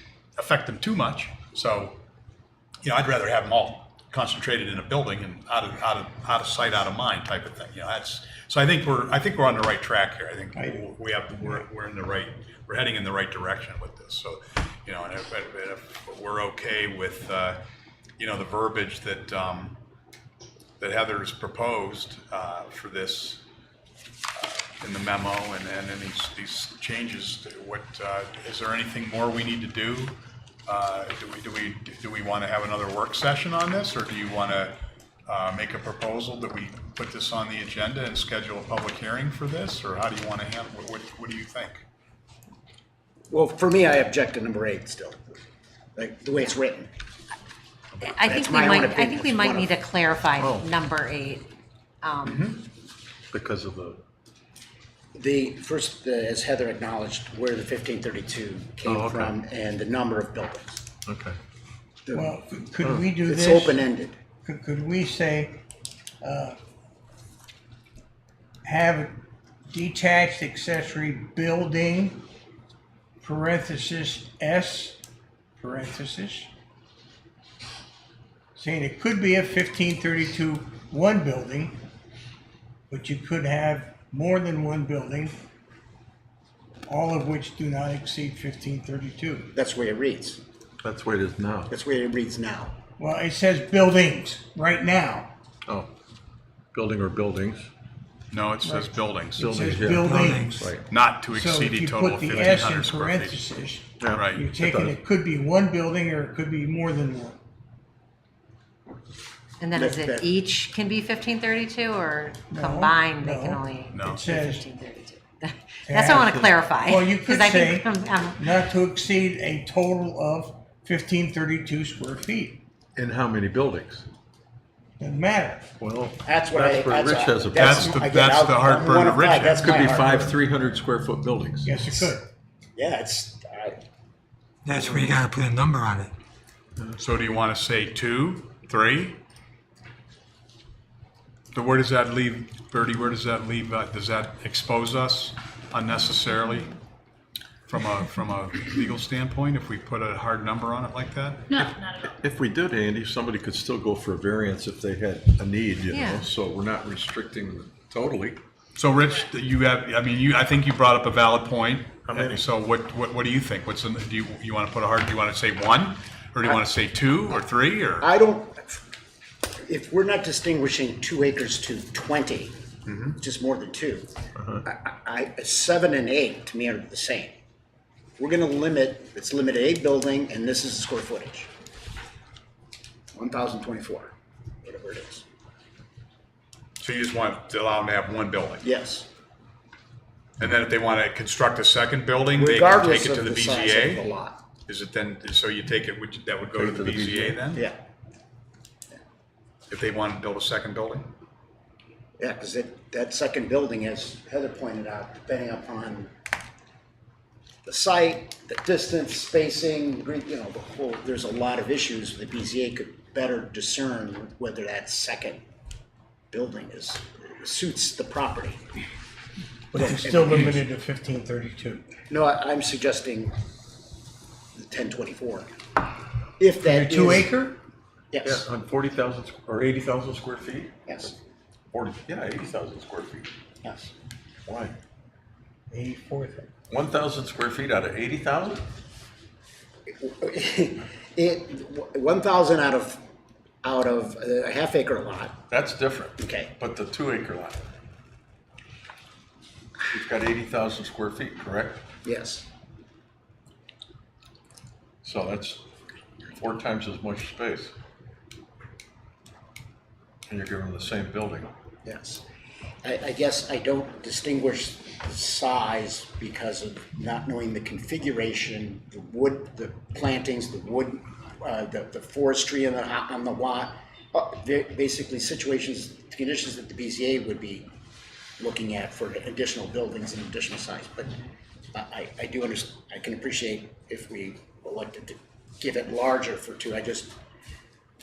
affect them too much. So, you know, I'd rather have them all concentrated in a building and out of, out of, out of sight, out of mind type of thing. You know, that's, so I think we're, I think we're on the right track here. I think we have, we're, we're in the right, we're heading in the right direction with this. So, you know, and if, and if we're okay with, uh, you know, the verbiage that, um, that Heather's proposed, uh, for this, in the memo and, and in these, these changes, what, uh, is there anything more we need to do? Uh, do we, do we, do we want to have another work session on this, or do you want to, uh, make a proposal that we put this on the agenda and schedule a public hearing for this, or how do you want to handle, what, what, what do you think? Well, for me, I object to number eight still, like the way it's written. I think That's we my own might, I opinion. think we It's might one of- Oh. need to clarify number eight. because of the, The first, the- as Heather acknowledged, where the fifteen thirty-two Oh, came okay. from and the number of buildings. okay. The- Well, could we do this? It's open-ended. Could, could we say, uh, have detached accessory building, parenthesis, S, parenthesis? Saying it could be a fifteen thirty-two one building, but you could have more than one building, all of which do not exceed fifteen thirty-two. That's the way it reads. That's where it is now. That's the way it reads now. Well, it says buildings right now. Oh, building or buildings. No, it says buildings, It says Buildings, yeah. buildings. Right. not to So exceed if a you total put of the fifteen S in hundred square feet. parentheses, Yeah. Right. you're It taking, does. it could be one building or it could be more than one. And then is That- it that- each can be fifteen thirty-two or No, combined, they can no. only No. It be says fifteen thirty-two? That's what I want to Yeah. clarify. Well, you 'cause could I think say- I'm- I'm- not to exceed a total of fifteen thirty-two square feet. And how many buildings? Doesn't matter. Well, That's what I. where Rich has a, that's- problem. the- again, that's I'll- the heartburn one of five, Rich. that's could my be heartburn. five, three hundred square foot buildings. Yes, it could. Yeah, it's, I, That's where you gotta put a number on it. So do you want to say two, three? So where does that leave, Bertie, where does that leave, uh, does that expose us unnecessarily from a, from a legal standpoint if we put a hard number on it like that? If we did, Andy, somebody could still go for a variance if they had a need, you know, Yeah. so we're not restricting totally. So Rich, you have, I mean, you, I think you brought up a valid point. How many? So what, what, what do you think? What's, the- do you, you want to put a hard, do you want to say one? Or do you want to say two or three or? I don't, if we're not distinguishing two acres to twenty, just more than two, Uh-huh. I, I, I- seven and eight to me are the same. We're gonna limit, it's limited eight building, and this is the square footage. One thousand twenty-four, whatever it is, So you just want to allow them to have one building? yes. And then if they want to construct a second building, they can Regardless take it to of the the size of the BZA? lot, Is it then, so you take it, would you- that would go to Take the BZA then? yeah, If they want to build a second building? yeah, cause that, that second building, as Heather pointed out, depending upon the site, the distance, spacing, green- you know, the whole, there's a lot of issues. The BZA could better discern whether that second building is, suits the property. But it's still limited to fifteen thirty-two. No, I, I'm suggesting the ten twenty-four. If that is. Two acre? Yeah, Yes, on forty thousand or eighty thousand square feet? yes, Forty, yeah, eighty thousand square feet. yes. Why? Eighty-four. One thousand square feet out of eighty thousand? It, one thousand out of, out of a half acre lot, That's different. Okay. But the two acre lot. You've got eighty thousand square feet, correct? yes. So that's four times as much space. And you're giving them the same building. Yes. I, I guess I don't distinguish the size because of not knowing the configuration, the wood, the plantings, the wood, uh, the, the forestry on the, on the lot. Uh, ba- Basically situations, conditions that the BZA would be looking at for additional buildings and additional size. But I, I- I do underst, I can appreciate if we elected to give it larger for two. I just,